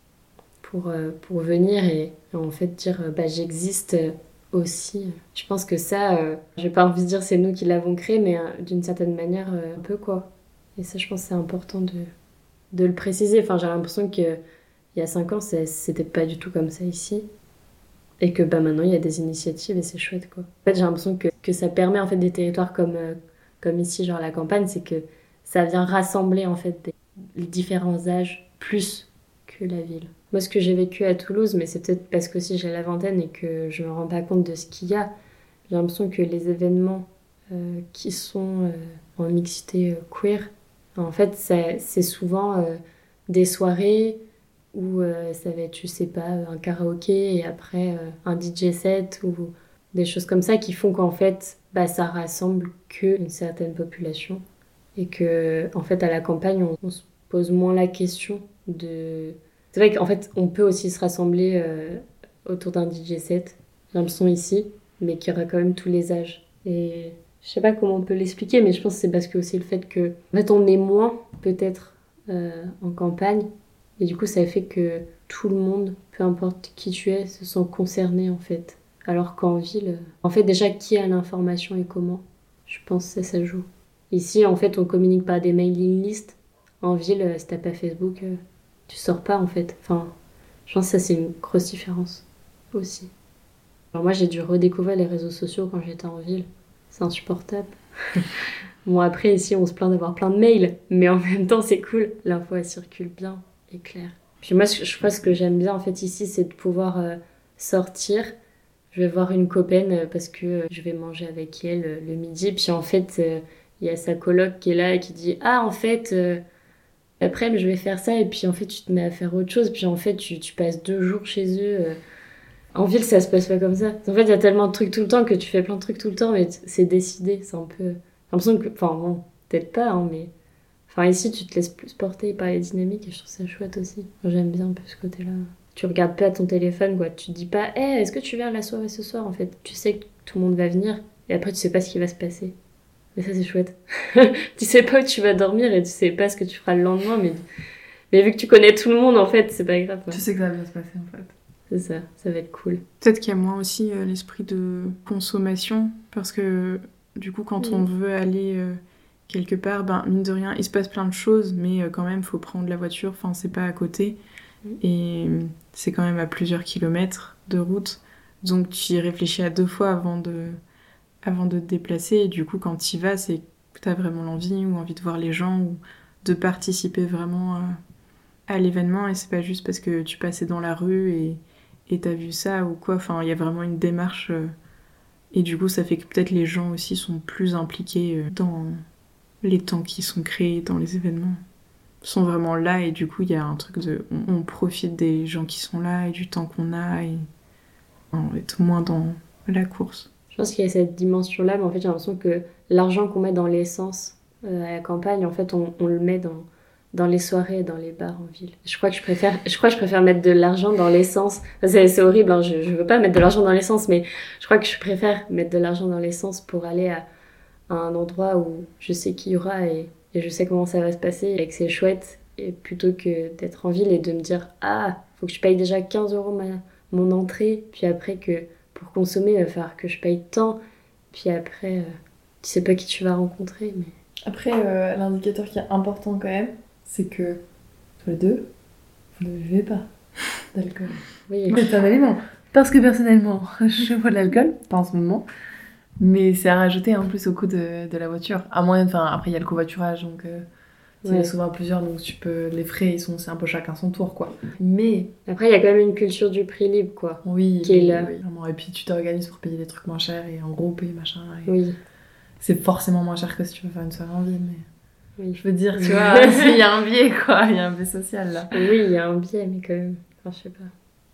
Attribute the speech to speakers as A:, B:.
A: pour, euh, pour venir et, en fait dire bah j'existe aussi. Je pense que ça, euh, j'ai pas envie de dire c'est nous qui l'avons créé, mais euh, d'une certaine manière, euh, un peu quoi. Et ça, je pense que c'est important de, de le préciser. Enfin, j'ai l'impression qu'il y a 5 ans, c'était pas du tout comme ça ici. Et que bah, maintenant, il y a des initiatives et c'est chouette quoi. En fait, j'ai l'impression que, que, ça permet en fait des territoires comme, comme ici, genre la campagne, c'est que ça vient rassembler en fait des, les différents âges plus que la ville. Moi, ce que j'ai vécu à Toulouse, mais c'est peut-être parce que aussi j'ai la vingtaine et que je me rends pas compte de ce qu'il y a. J'ai l'impression que les événements euh, qui sont euh, en mixité euh, queer, en fait, c'est souvent des soirées où ça va être, je sais pas, un karaoké et après un DJ set ou des choses comme ça qui font qu'en fait, bah, ça rassemble qu'une certaine population et que, en fait, à la campagne, on, se pose moins la question de c'est vrai qu'en fait, on peut aussi se rassembler euh, autour d'un DJ set. J'ai l'impression ici, mais qu'il y aura quand même tous les âges. Et je sais pas comment on peut l'expliquer, mais je pense que c'est parce que aussi le fait que, en fait, on est moins peut-être euh, en campagne, et du coup, ça fait que tout le monde, peu importe qui tu es, se sent concerné en fait. Alors qu'en ville, en fait, déjà, qui a l'information et comment? Je pense que ça, ça joue. Ici, en fait, on communique pas des mailing lists. En ville, euh, si t'as pas Facebook, tu sors pas en fait. Enfin, je pense que ça c'est une grosse différence aussi. Alors moi j'ai dû redécouvrir les réseaux sociaux quand j'étais en ville. C'est insupportable. bon après ici on se plaint d'avoir plein de mails, mais en même temps c'est cool. L'info elle circule bien et claire. Puis moi je crois ce que j'aime bien en fait ici c'est de pouvoir euh, sortir. Je vais voir une copaine euh, parce que euh, je vais manger avec elle le midi. Puis en fait il y a sa coloc qui est là et qui dit ah en fait après, je vais faire ça, et puis en fait, tu te mets à faire autre chose, puis en fait, tu, tu passes deux jours chez eux. Euh. En ville, ça se passe pas comme ça. En fait, il y a tellement de trucs tout le temps que tu fais plein de trucs tout le temps, mais c'est décidé, c'est un peu. J'ai l'impression que. Enfin, bon, peut-être pas, hein, mais. Enfin, ici, tu te laisses plus porter par les dynamiques, et je trouve ça chouette aussi. J'aime bien un peu ce côté-là. Tu regardes pas ton téléphone, quoi. Tu te dis pas, hé, est-ce que tu viens à la soirée ce soir, en fait? Tu sais que tout le monde va venir, et après, tu sais pas ce qui va se passer. Mais ça, c'est chouette. tu sais pas où tu vas dormir et tu sais pas ce que tu feras le lendemain, mais, mais vu que tu connais tout le monde, en fait, c'est pas grave.
B: Tu sais que ça va bien se passer, en fait.
A: C'est ça, ça va être cool.
B: Peut-être qu'il y a moins aussi euh, l'esprit de consommation, parce que du coup, quand on veut aller euh, quelque part, ben, mine de rien, il se passe plein de choses, mais euh, quand même, faut prendre la voiture, enfin, c'est pas à côté. Et c'est quand même à plusieurs kilomètres de route. Donc tu y réfléchis à deux fois avant de, avant de te déplacer. Et du coup, quand tu y vas, c'est que tu as vraiment l'envie ou envie de voir les gens ou de participer vraiment à, l'événement. Et c'est pas juste parce que tu passais dans la rue et tu as vu ça ou quoi. Enfin, il y a vraiment une démarche. Euh, et du coup, ça fait que peut-être les gens aussi sont plus impliqués euh, dans les temps qui sont créés dans les événements. Sont vraiment là et du coup, il y a un truc de. On, profite des gens qui sont là et du temps qu'on a et on est moins dans la course.
A: Je pense qu'il y a cette dimension-là, mais en fait, j'ai l'impression que l'argent qu'on met dans l'essence euh, à la campagne, en fait, on, le met dans, dans les soirées, dans les bars en ville. Je crois que je préfère, je crois je préfère mettre de l'argent dans l'essence. C'est, c'est horrible, hein, je, je veux pas mettre de l'argent dans l'essence, mais je crois que je préfère mettre de l'argent dans l'essence pour aller à, à un endroit où je sais qu'il y aura et, et je sais comment ça va se passer et que c'est chouette, et plutôt que d'être en ville et de me dire ah, faut que je paye déjà 15 euros ma, mon entrée, puis après que pour consommer, il va falloir que je paye tant, puis après, euh, tu sais pas qui tu vas rencontrer, mais.
C: Après, euh, l'indicateur qui est important quand même, c'est que tous les deux, vous ne buvez pas d'alcool.
A: Oui,
C: C'est un élément. Parce que personnellement, je bois de l'alcool, pas en ce moment, mais c'est à rajouter en plus au coût de, de la voiture. À moins, enfin, après il y a le covoiturage, donc euh, il y a souvent plusieurs, donc tu peux, les frais, ils sont, c'est un peu chacun son tour, quoi. Mais
A: Après, il y a quand même une culture du prix libre, quoi.
C: oui,
A: Qui est là.
C: oui, vraiment. Et puis tu t'organises pour payer des trucs moins chers et en groupe et machin. et
A: Oui,
C: C'est forcément moins cher que si tu veux faire une soirée en ville, mais
A: oui.
C: je veux dire, tu vois, il y a un biais, quoi, il y a un biais social là.
A: Oui, il y a un biais, mais quand même. Enfin, je sais pas.